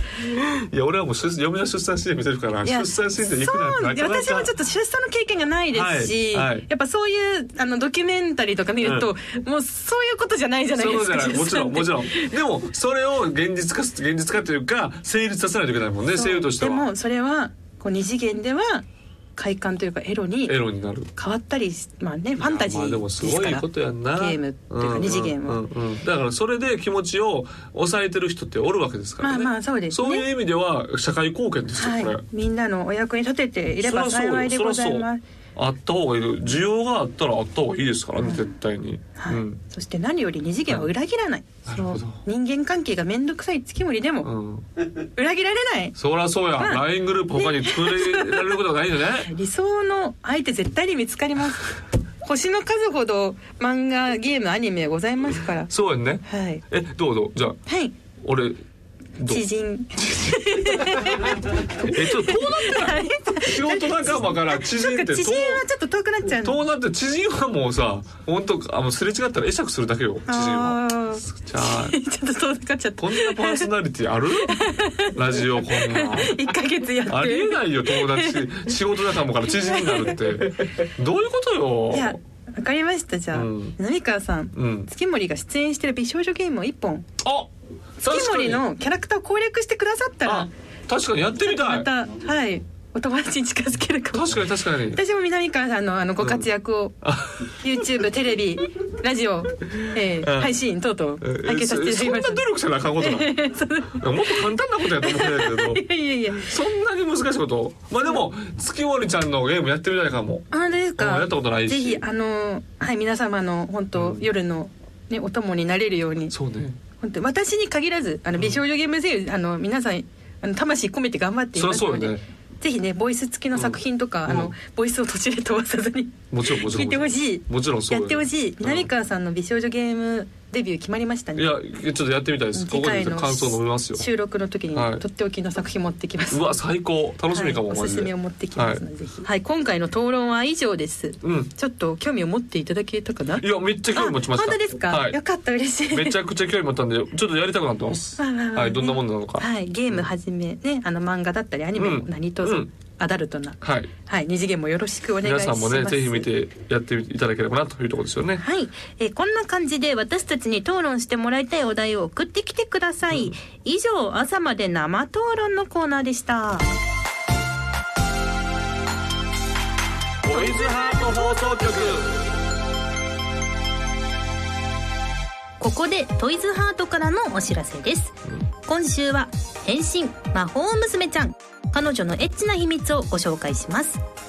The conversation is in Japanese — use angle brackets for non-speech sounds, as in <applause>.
や俺はもう出嫁の出産シーン見てるからいや出産シーンで行くなんてそうなでかなか私もちょっと出産の経験がないですし、はいはいやっぱそういうあのドキュメンタリーとか見ると、もうそういうことじゃないじゃないそういでうこすとじかゃ <laughs> ないもちろんもちろんでもそれを現実化す現実化というか成立させないといけないもんねそう声優としてではもそれはこう二次元では快感というかエロにエロになる変わったりしまあねファンタジいやまあでーもですすごかいらことやんなゲームっていうか二次元はうんうんうんだからそれで気持ちを抑えてる人っておるわけですからねまあまあそうですねそういう意味では社会貢献ですよこれ、はいみんなのお役に立てていればそらそうよ幸いでございますあった方がいい需要があったらあった方がいいですからね、絶対に、はいうんそして何より二次元は裏切らない、はいそなのるほ人間関係が面倒くさい月森でうもん、裏切られない、そりゃそうや、まあ LINE グループ他に作られることがないよね理想の相手絶対に見つかります <laughs> 星の数ほど漫画ゲームアニメございますからそうやんねはいえどうぞじゃあはい俺どう知人 <laughs> えちょっと遠なってない仕事仲間から知な人んっかて知人はちょっと遠くなっちゃう遠のなって知人はもうさ本当あのすれ違ったら会釈するだけよ知人はあー <laughs> じゃあちょっと遠くなっちゃったこんなパーソナリティあるラジオこんな一ヶ月やっありえてないよ友達 <laughs> 仕事仲間から知人になるってどういうことよいやわかりましたじゃあ、うん浪川さん、うん月森が出演してる美少女ゲームを一本あ月確か森にのキャラクターを攻略してくださったらあ確かにやってみたまいたはいお友達に近づけるかも確かに確かに私も南川さんのあのご活躍を、あ YouTube テレビラジオ、えーうん配信等々ええ拝見さそせそていただきんなました努力せなあか <laughs> んことないえーそうやもっと簡単なことやと思ってたけどいやいやいやそんなに難しいことまあでも月森ちゃんのゲームやってみたいかもあ本当ですかうんやったことないしぜひあのーはい皆様の本当、うん夜のねお供になれるようにそうね本当私に限らずあの美少女ゲーム声優、あの皆さんあの魂込めて頑張っていそまりゃすそうのよで、ねぜひねボイス付きの作品とか、うんあうのんボイスを途中で飛ばさずにもちろんもちろ聞んいてほしいもちろんそうやよってほしいうん南川さんの美少女ゲームデビュー決まりましたいねやちょっとやってみたいですこ次こで回の感想飲みますよ収録の時にはいとっておきの作品持ってきますうわ最高楽しみかも、はい、マおジすですめを持ってきますので、ぜひはい今回の討論は以上ですうんちょっと興味を持っていただけたかないやめっちゃ興味持ちましたあ本当ですか、はいよかった嬉しいめちゃくちゃ興味持ったんでちょっとやりたくなっ <laughs> てますまあまあまあはいどんなもんなのかはい、ゲームはじめね、あの漫画だったりアニメもうん何とぞ、うんアダルトな、はいはい、二次元もよろしくお願いしま皆す。さんもねぜひ見てやっていただければなというところですよねはい、えーこんな感じで私たちに討論してもらいたいお題を送ってきてください。以上、朝まで生討論のコーナーでした。ボイズハート放送局ここでトイズハートからのお知らせです今週は変身魔法娘ちゃん彼女のエッチな秘密をご紹介します